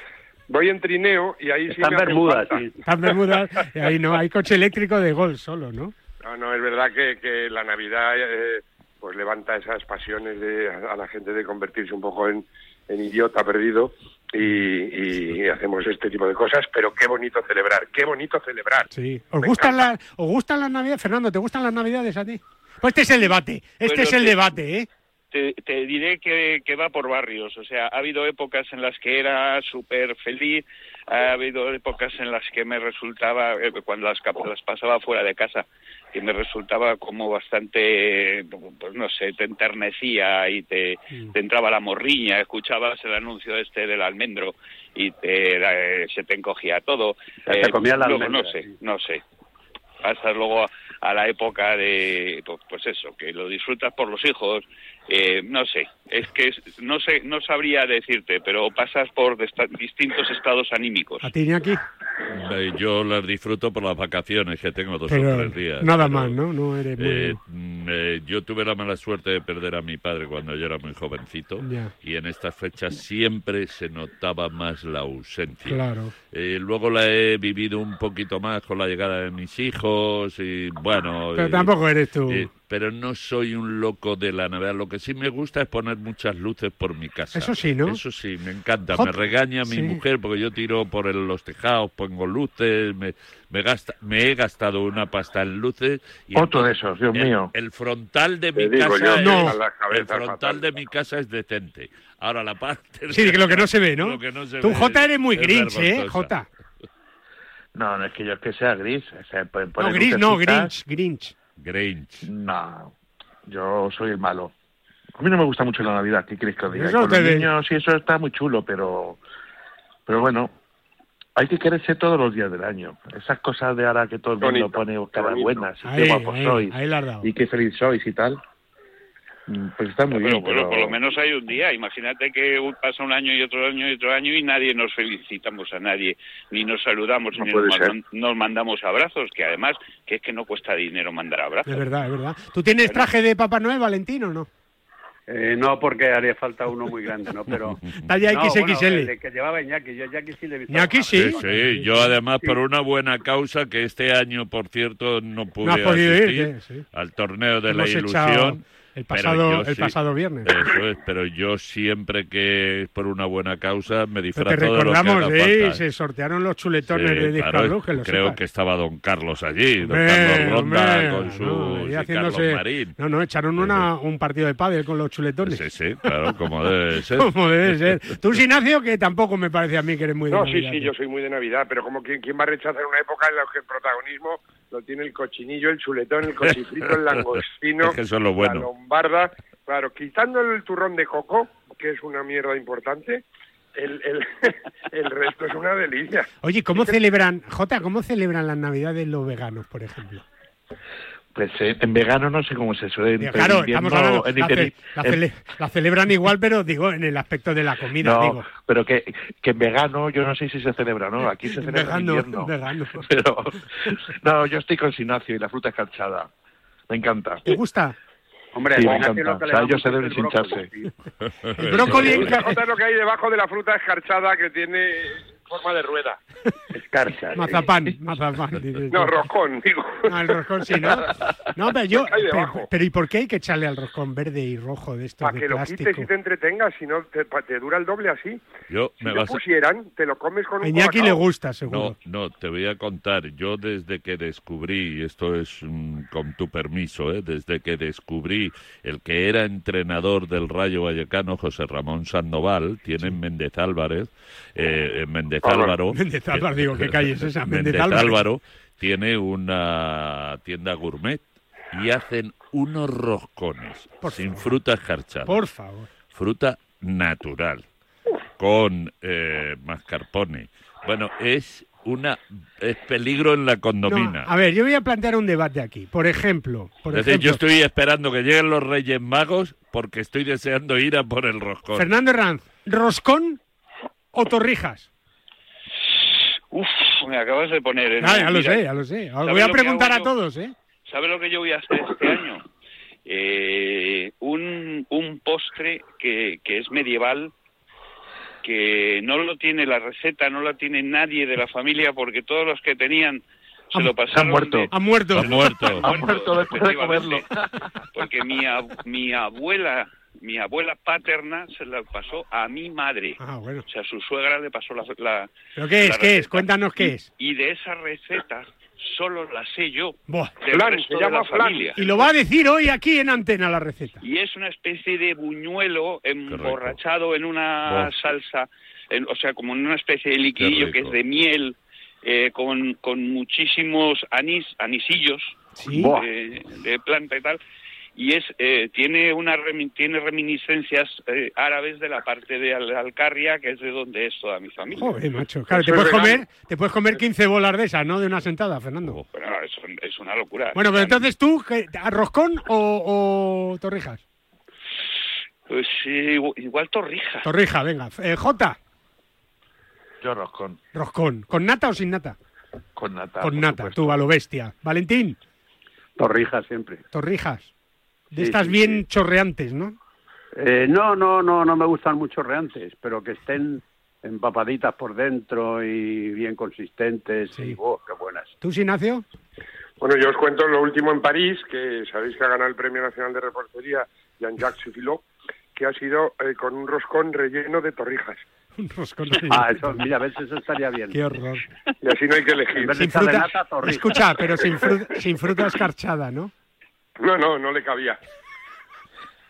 voy en trineo y ahí sí Están me hacen bermudas, falta. sí. Estás Bermudas, y ahí no, hay coche eléctrico de gol solo, ¿no? No, no, es verdad que, que la Navidad eh, pues levanta esas pasiones de, a la gente de convertirse un poco en, en idiota perdido y, y hacemos este tipo de cosas, pero qué bonito celebrar, qué bonito celebrar. Sí. ¿Os Me gustan, encanta. las, ¿Os gustan las navidades? Fernando, ¿te gustan las navidades a ti? Pues este es el debate, este Bueno, es el sí. debate, ¿eh? Te, te diré que, que va por barrios, o sea, ha habido épocas en las que era súper feliz, ha habido épocas en las que me resultaba, eh, cuando las, cap- las pasaba fuera de casa, que me resultaba como bastante, pues no sé, te enternecía y te, te entraba la morriña, escuchabas el anuncio este del almendro y te, eh, se te encogía todo. Eh, sea, te comía la luego, almendra, No sé, sí. no sé. Pasas luego a, a la época de, pues, pues eso, que lo disfrutas por los hijos, eh, no sé, es que es- no sé, no sabría decirte, pero pasas por desta- distintos estados anímicos. A ti, Iñaki. Eh, Yo las disfruto por las vacaciones, que tengo dos o Pero tres días. nada pero, más, ¿no? No eres muy... eh, mm, eh, yo tuve la mala suerte de perder a mi padre cuando yo era muy jovencito Ya. y en estas fechas siempre se notaba más la ausencia. Claro. Eh, luego la he vivido un poquito más con la llegada de mis hijos y bueno. Pero y- tampoco eres tú. eh, pero no soy un loco de la Navidad. Lo que sí me gusta es poner muchas luces por mi casa. Eso sí, ¿no? Eso sí, me encanta. Jo- Me regaña mi sí. mujer porque yo tiro por el- los tejados, pongo luces, me, me, gasta, me he gastado una pasta en luces. Y Otro de entonces esos, Dios el- mío. El frontal de mi digo casa yo, es- No. la cabeza el frontal fatal. de mi casa es decente. Ahora la parte... Sí, que lo que no se ve, ¿no? Lo que no se Tú, ve Jota, eres muy es grinch, ¿eh? vergonzosa. Jota. No, no es que yo es que sea gris. o sea, pueden No, poner gris, no, lucecitas. grinch, grinch. Grinch. No, yo soy el malo. A mí no me gusta mucho la Navidad, ¿qué quieres que os diga? Eso Con te los de- niños sí, eso está muy chulo, pero pero bueno, hay que quererse todos los días del año. Esas cosas de ahora que todo el mundo Bonito, pone caras bonito. buenas y Ahí, qué guapos ahí, sois ahí la has dado. y qué feliz sois y tal, mm, pues está muy Pero, bien. pero pero- por lo menos hay un día. Imagínate que un- pasa un año y otro año y otro año y nadie nos felicitamos a nadie, ni nos saludamos, No ni puede nos, ser. mandan- nos mandamos abrazos, que además que es que no cuesta dinero mandar abrazos. Es verdad, es verdad. ¿Tú tienes traje de Papá Noel, Valentín, o no? Eh, no, porque haría falta uno muy grande, ¿no? Pero. Talla No, XXL. bueno, el de que llevaba Iñaki. Yo a Iñaki sí le he visto. Iñaki sí. Sí, sí, yo además por una buena causa que este año, por cierto, no pude has podido ir, asistir ¿qué? Sí. al torneo de Hemos la echado ilusión. el pero pasado, yo el sí. pasado viernes. Eso es, pero yo siempre que es por una buena causa me Pero te disfrazo de lo que haga recordamos, falta. sí, ¿eh? se sortearon los chuletones Sí, de Disco claro, Blue, que lo creo sepas. que estaba don Carlos allí, don Hombre, Carlos Ronda hombre, Ah, con su no, ahí sí, haciéndose- Carlos Marín. No, no, echaron una, un partido de pádel con los chuletones. Sí, sí, claro, como debe ser. Como debe ser. Tú, Sinacio, que tampoco me parece a mí que eres muy de No, sí, Navidad, sí, tío. yo soy muy de Navidad, pero como quién, quién va a rechazar una época en la que el protagonismo lo tiene el cochinillo, el chuletón, el cochifrito, el langostino, Es que eso es lo la bueno. lombarda, claro, quitando el turrón de coco, que es una mierda importante, el, el, el resto es una delicia. Oye, ¿cómo celebran, Jota, cómo celebran las Navidades los veganos, por ejemplo? Pues eh, en vegano no sé cómo se suele. Digo, en Claro, invierno, estamos hablando, en la, ce- interi- la en- cele- la celebran igual, pero digo, en el aspecto de la comida, no, digo. pero que, que en vegano yo no sé si se celebra o no. Aquí se celebra en invierno. Vegano, vegano. Pero no, yo estoy con Sinacio y la fruta escarchada. Me encanta. ¿Te gusta? Hombre, Sí, me Iñaki encanta. lo que O le sea, va ellos mucho se deben es el brócoli, hincharse. sí. El brócoli... eh. Y la cosa es lo que hay debajo de la fruta escarchada que tiene forma de rueda. Escarcha. sí. Mazapán, mazapán. dices No, tú. roscón, digo. No, Ah, el roscón sí, ¿no? No, pero yo... Ahí Pero, debajo. pero ¿y por qué hay que echarle al roscón verde y rojo de estos Para de que lo plástico? quites y te entretengas, si no te, pa- te dura el doble así. Yo Si me lo vas a... pues. pusieran, te lo comes con un A Iñaki le colacao. gusta, seguro. No, no, te voy a contar. Yo desde que descubrí, y esto es mm, con tu permiso, ¿eh? desde que descubrí el que era entrenador del Rayo Vallecano, José Ramón Sandoval, tiene en Méndez Álvarez, eh, en Méndez Álvaro. Álvaro. Méndez Álvaro, digo, ¿qué calle es esa? Méndez Méndez Álvarez. Álvaro tiene una tienda gourmet y hacen unos roscones Por sin favor. fruta escarchada, Por favor. fruta natural, con eh, mascarpone. Bueno, es una es peligro en la No, condomina. a ver, yo voy a plantear un debate aquí. Por ejemplo, por Es decir, ejemplo, yo estoy esperando que lleguen los Reyes Magos porque estoy deseando ir a por el roscón. Fernando Herranz, ¿roscón o torrijas? Uf, Pues me acabas de poner en... Ah, ya lo Eh, Mira, sé, ya lo sé. Os ¿sabes voy a lo que preguntar a hago yo? todos, ¿eh? ¿Sabes lo que yo voy a hacer este año? Eh, un, un postre que, que es medieval, que no lo tiene la receta, no la tiene nadie de la familia, porque todos los que tenían se Han- lo pasaron. han muerto. de- Ha muerto. Ha muerto. Han muerto después de comerlo. efectivamente, Porque mi, ab- mi abuela, mi abuela paterna se la pasó a mi madre. Ah, bueno. O sea, su suegra le pasó la, la- ¿Pero qué la es? ¿Qué es? receta. Cuéntanos qué es. Y de esa receta solo la sé yo. Buah. Del Flan, resto se de llama la flan. familia. Y lo va a decir hoy aquí en antena la receta. y es una especie de buñuelo emborrachado en una Buah. salsa, en- o sea, como en una especie de liquidillo rico. que es de miel, eh, con, con muchísimos anís, anisillos Sí. Buah. de, de planta y tal. Y es, eh, tiene, una remi- tiene reminiscencias eh, árabes de la parte de Al- Alcarria, que es de donde es toda mi familia. Joder, macho. Claro, te Soy puedes, vegano. comer, te puedes comer 15 bolas de esas, ¿no? De una sentada, Fernando. Oh, Pero no, es, un- es una locura. Bueno, pero O sea, entonces tú, ¿qué? ¿a ¿roscón o, o torrijas? pues, eh, igu- igual torrija. Torrija, venga. Eh, Jota, Yo roscón, roscón. ¿Con nata o sin nata? con nata. Con por nata, supuesto. tú a lo bestia. Valentín, Torrijas siempre. torrijas. Sí, De estas sí, bien sí. chorreantes, ¿no? Eh, no, no, no, no me gustan mucho reantes, pero que estén empapaditas por dentro y bien consistentes Sí. y oh, qué buenas. ¿Tú, Sinacio? Bueno, yo os cuento lo último en París, que sabéis que ha ganado el Premio Nacional de Reportería Jean-Jacques Suffilot, que ha sido eh, con un roscón relleno de torrijas. Un roscón. Ah, eso, mira, a veces estaría bien. Qué horror. Y así no hay que elegir. Verde Sin echarle fruta, nata, torrijas. escucha, pero sin, fru- sin fruta escarchada, ¿no? No, no, no le cabía.